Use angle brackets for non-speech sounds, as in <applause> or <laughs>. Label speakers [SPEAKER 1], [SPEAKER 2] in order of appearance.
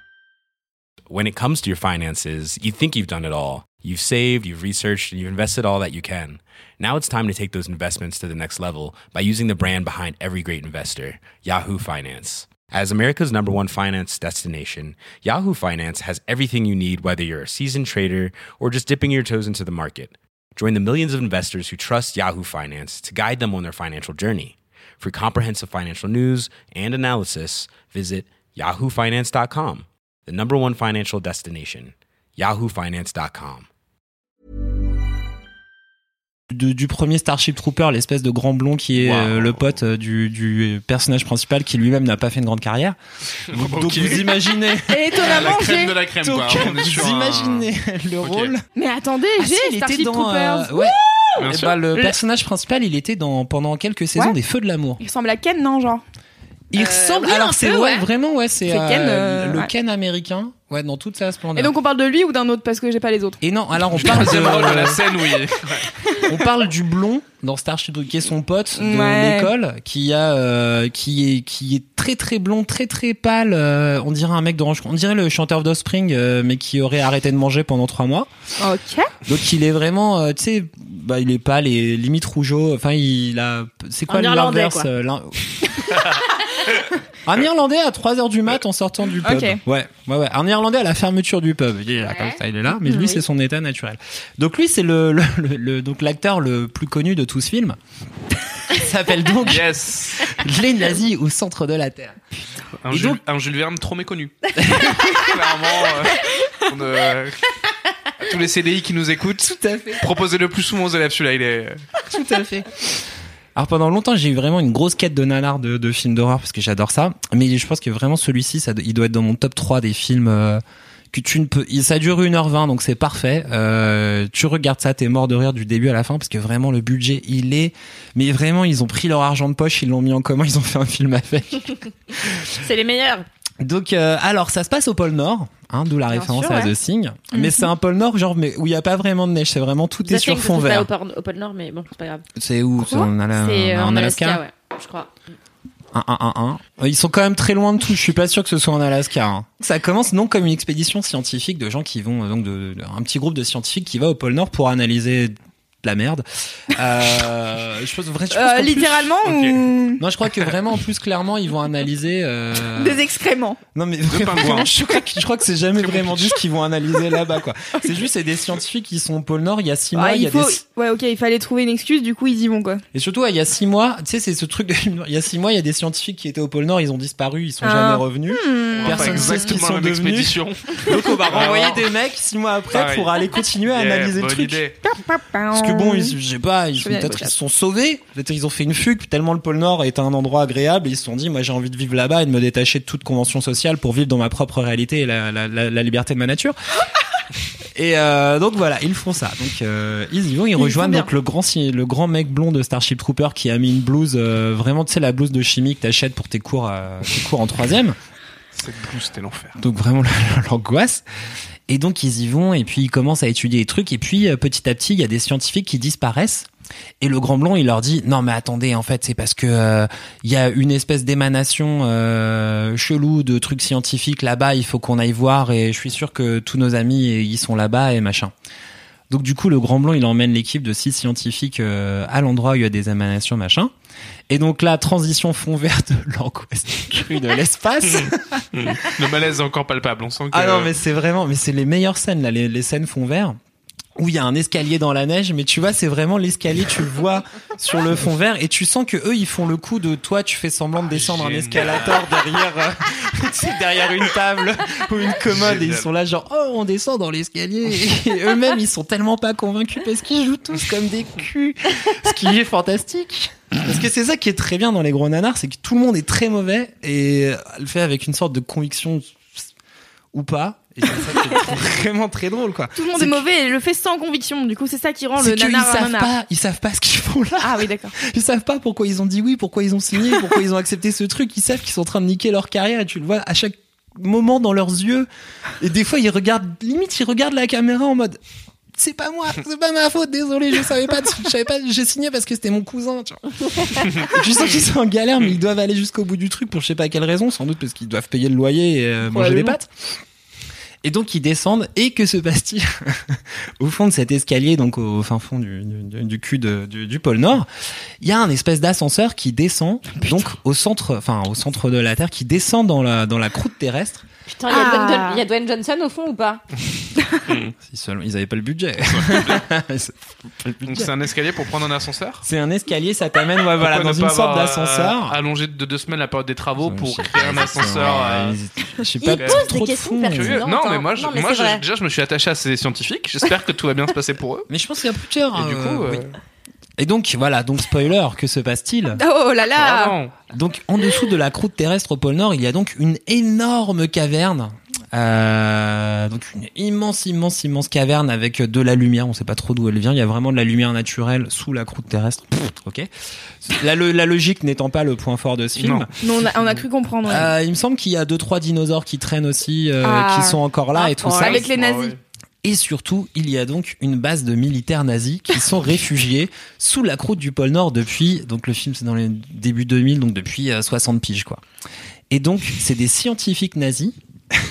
[SPEAKER 1] when it comes to your finances, you think you've done it all. You've saved, you've researched, and you've invested all that you can. Now it's time to take those investments to the next level by using the brand behind every great investor, Yahoo Finance. As America's number one finance destination, Yahoo Finance has everything you need, whether you're a seasoned trader or just dipping your toes into the market. Join the millions of investors who trust Yahoo Finance to guide them on their financial journey. For comprehensive financial news and analysis, visit yahoofinance.com, the number one financial destination, yahoofinance.com.
[SPEAKER 2] de- du premier Starship Trooper, l'espèce de grand blond qui est
[SPEAKER 3] Wow.
[SPEAKER 2] euh, le pote euh, du, du personnage principal qui lui-même n'a pas fait une
[SPEAKER 3] <laughs>
[SPEAKER 2] grande carrière. Donc
[SPEAKER 3] Ok.
[SPEAKER 2] vous imaginez, <laughs>
[SPEAKER 4] Et
[SPEAKER 3] La
[SPEAKER 4] étonnamment, j'ai.
[SPEAKER 3] crème de la <laughs> crème,
[SPEAKER 2] donc,
[SPEAKER 3] quoi. On est sur
[SPEAKER 2] vous
[SPEAKER 3] un-
[SPEAKER 2] imaginez le
[SPEAKER 3] Ok.
[SPEAKER 2] rôle.
[SPEAKER 4] Mais attendez,
[SPEAKER 2] Ah si,
[SPEAKER 4] j'ai Starship Troopers.
[SPEAKER 2] euh, ouais.
[SPEAKER 3] Bien
[SPEAKER 2] Eh
[SPEAKER 3] sûr.
[SPEAKER 2] ben, le
[SPEAKER 4] Le-
[SPEAKER 2] personnage principal, il était dans pendant quelques
[SPEAKER 4] Mm.
[SPEAKER 2] saisons
[SPEAKER 4] Ouais. Euh,
[SPEAKER 2] des Feux de l'amour.
[SPEAKER 4] Il ressemble à Ken, non, genre
[SPEAKER 2] Il
[SPEAKER 5] Euh,
[SPEAKER 2] ressemble.
[SPEAKER 5] oui, un
[SPEAKER 2] alors c'est
[SPEAKER 5] peu,
[SPEAKER 2] ouais,
[SPEAKER 5] ouais.
[SPEAKER 2] vraiment ouais, c'est
[SPEAKER 4] C'est
[SPEAKER 2] euh,
[SPEAKER 4] Ken, euh,
[SPEAKER 2] le
[SPEAKER 4] ouais.
[SPEAKER 2] Ken américain. Ouais, dans toute sa splendeur.
[SPEAKER 4] Et donc on parle de lui ou d'un autre parce que j'ai pas les autres.
[SPEAKER 2] Et non, alors on
[SPEAKER 3] Le
[SPEAKER 2] parle,
[SPEAKER 3] troisième rôle de la
[SPEAKER 2] de,
[SPEAKER 3] scène, oui.
[SPEAKER 2] on parle du blond dans Starship Troopers, qui est son pote de
[SPEAKER 4] Ouais.
[SPEAKER 2] l'école, qui a, euh, qui est, qui est très très blond, très très pâle. euh, on dirait un mec d'Orange, on dirait le chanteur d'Offspring, euh, mais qui aurait arrêté de manger pendant trois mois.
[SPEAKER 4] Ok.
[SPEAKER 2] Donc il est vraiment, euh, tu sais, bah, il est pas les limites rougeaux. Enfin, il a, c'est quoi
[SPEAKER 5] Un Irlandais,
[SPEAKER 2] l'inverse
[SPEAKER 5] quoi.
[SPEAKER 2] euh, l'in- Un Irlandais à 3h du mat en sortant du pub.
[SPEAKER 4] Ok.
[SPEAKER 2] Ouais, ouais, ouais. Un Irlandais à la fermeture du pub. Il est là, comme ça, il est là, mais lui,
[SPEAKER 5] Oui.
[SPEAKER 2] c'est son état naturel. Donc lui, c'est le, le- le- le- donc l'acteur le plus connu de tout ce film. <laughs> Il s'appelle donc
[SPEAKER 3] Yes.
[SPEAKER 2] Les nazis au centre de la Terre.
[SPEAKER 3] Un,
[SPEAKER 2] Et
[SPEAKER 3] Jules,
[SPEAKER 2] donc-
[SPEAKER 3] un Jules Verne trop méconnu.
[SPEAKER 2] <laughs>
[SPEAKER 3] Clairement, euh, on, euh, à tous les CDI qui nous écoutent,
[SPEAKER 2] Tout à fait.
[SPEAKER 3] proposez le plus souvent aux élèves celui-là. Il est.
[SPEAKER 2] Tout à fait. Alors pendant longtemps, j'ai eu vraiment une grosse quête de nanar de, de films d'horreur parce que j'adore ça. Mais je pense que vraiment celui-ci, ça, il doit être dans mon top 3 des films euh, que tu ne peux. il- Ça dure 1h20, donc c'est parfait. Euh, tu regardes ça, t'es mort de rire du début à la fin parce que vraiment le budget, il est. Mais vraiment, ils ont pris leur argent de poche, ils l'ont mis en commun, ils ont fait un film avec.
[SPEAKER 5] C'est les meilleurs.
[SPEAKER 2] Donc euh, alors, ça se passe au pôle Nord. Hein, d'où la
[SPEAKER 4] Bien
[SPEAKER 2] référence
[SPEAKER 4] sûr,
[SPEAKER 2] à
[SPEAKER 4] ouais.
[SPEAKER 2] The Thing, mais c'est un pôle nord genre mais où il y a pas vraiment de neige, c'est vraiment tout est
[SPEAKER 5] Mhm. The
[SPEAKER 2] sur
[SPEAKER 5] Thing,
[SPEAKER 2] fond
[SPEAKER 5] c'est pas
[SPEAKER 2] vert.
[SPEAKER 5] au Porn- au Pôle Nord, mais bon, c'est pas grave.
[SPEAKER 2] C'est où C'est
[SPEAKER 4] Quoi
[SPEAKER 2] en, Ala-
[SPEAKER 5] C'est euh,
[SPEAKER 2] en
[SPEAKER 5] en
[SPEAKER 2] Alaska.
[SPEAKER 5] Alaska, ouais, je crois.
[SPEAKER 2] 1, 1, 1, 1. Ils sont quand même très loin de tout. Je suis pas sûr que ce soit en Alaska. hein. Ça commence non comme une expédition scientifique de gens qui vont euh, donc de, de- un petit groupe de scientifiques qui va au pôle Nord pour analyser de la merde. Euh, <laughs> je pense, vrai, je pense
[SPEAKER 4] Euh,
[SPEAKER 2] qu'en plus-
[SPEAKER 4] littéralement ou
[SPEAKER 2] Non, je crois que vraiment en plus clairement ils vont analyser. euh,
[SPEAKER 4] <laughs> des excréments.
[SPEAKER 2] non mais vraiment,
[SPEAKER 3] pingouins.
[SPEAKER 2] <laughs> je crois que, je crois que c'est jamais
[SPEAKER 3] C'est mon
[SPEAKER 2] vraiment
[SPEAKER 3] pitch.
[SPEAKER 2] dit ce qu'ils vont analyser là-bas
[SPEAKER 4] <laughs>
[SPEAKER 2] quoi. C'est juste c'est des scientifiques qui sont au pôle Nord il y a six mois.
[SPEAKER 4] Ouais,
[SPEAKER 2] il y
[SPEAKER 4] Ah, il
[SPEAKER 2] a
[SPEAKER 4] faut.
[SPEAKER 2] des...
[SPEAKER 4] Ouais, ok, il fallait trouver une excuse. Du coup, ils y vont quoi.
[SPEAKER 2] Et surtout, ouais, il y a six mois, tu sais, c'est ce truc de. <laughs> Il y a six mois, il y a des scientifiques qui étaient au pôle Nord, ils ont disparu, ils sont
[SPEAKER 4] Ah.
[SPEAKER 2] jamais revenus.
[SPEAKER 3] on va faire
[SPEAKER 2] Personne ne sait ce qu'ils
[SPEAKER 3] exactement
[SPEAKER 2] sont
[SPEAKER 3] la même
[SPEAKER 2] devenus.
[SPEAKER 3] expédition.
[SPEAKER 2] Donc on va
[SPEAKER 3] Alors-
[SPEAKER 2] renvoyer des mecs six mois après
[SPEAKER 3] Pareil.
[SPEAKER 2] pour aller continuer à
[SPEAKER 3] Yeah,
[SPEAKER 2] analyser le
[SPEAKER 3] bonne
[SPEAKER 2] truc.
[SPEAKER 3] idée.
[SPEAKER 2] Parce que bon, ils, je sais pas,
[SPEAKER 4] Oh.
[SPEAKER 2] ils
[SPEAKER 4] Je
[SPEAKER 2] sont
[SPEAKER 4] viens
[SPEAKER 2] peut-être
[SPEAKER 4] avec
[SPEAKER 2] ils
[SPEAKER 4] la
[SPEAKER 2] se sont sauvés, peut-être ils ont fait une fugue, puis tellement le pôle Nord est un endroit agréable, ils se sont dit, moi j'ai envie de vivre là-bas et de me détacher de toute convention sociale pour vivre dans ma propre réalité et la, la, la, la liberté de
[SPEAKER 4] <laughs>
[SPEAKER 2] ma nature. Et euh, donc voilà, ils font ça. Donc euh, ils y vont, ils,
[SPEAKER 4] font
[SPEAKER 2] rejoignent
[SPEAKER 4] bien.
[SPEAKER 2] donc le grand si- le grand mec blond de Starship Trooper qui a mis une blouse euh, vraiment tu sais la blouse de chimie que t'achètes pour tes cours euh, tes cours en troisième.
[SPEAKER 3] Cette blouse, c'était l'enfer.
[SPEAKER 2] Donc vraiment <laughs> l'angoisse. Et donc ils y vont et puis ils commencent à étudier les trucs et puis euh, petit à petit il y a des scientifiques qui disparaissent et le grand blond il leur dit non mais attendez en fait c'est parce que euh, il y a une espèce d'émanation euh, chelou de trucs scientifiques là-bas il faut qu'on aille voir et je suis sûr que tous nos amis eh, ils sont là-bas et machin. Donc du coup le grand blond il emmène l'équipe de six scientifiques euh, à l'endroit où il y a des émanations machin. Et donc là transition fond vert de <laughs> l'angoisse crue de l'espace.
[SPEAKER 3] Le malaise est encore palpable. On sent que.
[SPEAKER 2] Ah non, mais c'est vraiment, mais c'est les meilleures scènes là, les, les scènes fond vert. où il y a un escalier dans la neige, mais tu vois, c'est vraiment l'escalier, tu le vois
[SPEAKER 3] <laughs>
[SPEAKER 2] sur le fond vert, et tu sens que eux, ils font le coup de toi, tu fais semblant de descendre un
[SPEAKER 3] génial.
[SPEAKER 2] escalator derrière, euh, tu sais, derrière une table ou une commode, et ils
[SPEAKER 3] Génial.
[SPEAKER 2] sont là genre, oh, on descend dans l'escalier, et eux-mêmes, ils sont tellement pas convaincus parce qu'ils jouent tous comme des culs, ce qui est fantastique. Parce que c'est ça qui est très bien dans les gros nanars, c'est que tout le monde est très mauvais, et euh, le fait avec une sorte de conviction ou pas, et c'est ça qui est vraiment très drôle, quoi
[SPEAKER 4] Tout le monde est,
[SPEAKER 2] C'est que-
[SPEAKER 4] mauvais et le fait sans conviction. Du coup, c'est ça qui rend le
[SPEAKER 2] c'est qu'ils
[SPEAKER 4] nanar un
[SPEAKER 2] savent
[SPEAKER 4] nanar.
[SPEAKER 2] pas, ils savent pas ce qu'ils font là.
[SPEAKER 4] Ah oui, d'accord.
[SPEAKER 2] Ils savent pas pourquoi ils ont dit oui, pourquoi ils ont signé, pourquoi ils ont accepté ce truc. Ils savent qu'ils sont en train de niquer leur carrière et tu le vois à chaque moment dans leurs yeux. Et des fois, ils regardent, limite, ils regardent la caméra en mode. C'est pas moi, c'est pas ma faute, désolé, je savais pas, je savais pas, j'ai signé parce que c'était mon cousin, tu vois. Je sais qu'ils sont en galère, mais ils doivent aller jusqu'au bout du truc pour je sais pas quelle raison, sans doute parce qu'ils doivent payer le loyer et euh, manger des
[SPEAKER 4] Probablement.
[SPEAKER 2] pâtes. Et donc ils descendent, et que se passe-t-il <laughs> Au fond de cet escalier, donc au fin fond du, du- du cul de- du, du pôle Nord, il y a un espèce d'ascenseur qui
[SPEAKER 3] <laughs>
[SPEAKER 2] descend, donc au centre, enfin au centre de la Terre, qui descend dans la, dans la croûte terrestre.
[SPEAKER 5] Putain, il y a Dwayne
[SPEAKER 4] Ah.
[SPEAKER 5] John- il y a Dwayne Johnson au fond ou pas
[SPEAKER 2] Si seulement ils avaient pas le <laughs> budget. Ils avaient pas le
[SPEAKER 3] Donc
[SPEAKER 2] budget.
[SPEAKER 3] c'est un escalier pour prendre un ascenseur
[SPEAKER 2] C'est un escalier, ça t'amène ouais, Ah bah voilà,
[SPEAKER 3] Pourquoi
[SPEAKER 2] dans
[SPEAKER 3] ne
[SPEAKER 2] une
[SPEAKER 3] pas
[SPEAKER 2] sorte
[SPEAKER 3] avoir,
[SPEAKER 2] d'ascenseur.
[SPEAKER 3] euh, Allongé de deux semaines la période des travaux pour
[SPEAKER 2] Je sais
[SPEAKER 3] créer un
[SPEAKER 2] pas,
[SPEAKER 3] ascenseur. euh,
[SPEAKER 2] ouais, je sais
[SPEAKER 5] Il
[SPEAKER 2] pas
[SPEAKER 5] pose
[SPEAKER 2] trop
[SPEAKER 5] des
[SPEAKER 2] de
[SPEAKER 5] questions
[SPEAKER 2] fond.
[SPEAKER 5] pertinentes.
[SPEAKER 3] curieux.
[SPEAKER 5] Non,
[SPEAKER 3] Non, mais
[SPEAKER 5] hein.
[SPEAKER 3] moi, je,
[SPEAKER 5] Non, mais
[SPEAKER 3] moi
[SPEAKER 5] c'est
[SPEAKER 3] je-
[SPEAKER 5] vrai.
[SPEAKER 3] déjà, je me suis attaché à ces scientifiques. J'espère que tout va bien se passer pour eux.
[SPEAKER 2] Mais je pense qu'il y a plusieurs.
[SPEAKER 3] Et du
[SPEAKER 2] euh,
[SPEAKER 3] coup, euh,
[SPEAKER 2] oui. Et donc voilà, donc spoiler, que se passe-t-il
[SPEAKER 4] Oh là là
[SPEAKER 5] Ah.
[SPEAKER 3] vraiment,
[SPEAKER 2] Donc en dessous de la croûte terrestre au pôle Nord, il y a donc une énorme caverne. Euh, donc une immense, immense, immense caverne avec de la lumière. On sait pas trop d'où elle vient. Il y a vraiment de la lumière naturelle sous la croûte terrestre. Pff, ok. La, lo- la logique n'étant pas le point fort de ce film.
[SPEAKER 3] Non.
[SPEAKER 4] Non, on, a, on a cru comprendre. ouais.
[SPEAKER 2] Euh, il me semble qu'il y a deux trois dinosaures qui traînent aussi, euh,
[SPEAKER 4] Ah.
[SPEAKER 2] qui sont encore là et tout ça.
[SPEAKER 4] Avec
[SPEAKER 3] Bah
[SPEAKER 4] les nazis.
[SPEAKER 2] Et surtout, il y a donc une base de militaires nazis qui sont réfugiés sous la croûte du pôle Nord depuis, donc le film c'est dans les débuts 2000, donc depuis euh, 60 piges quoi. Et donc, c'est des scientifiques nazis.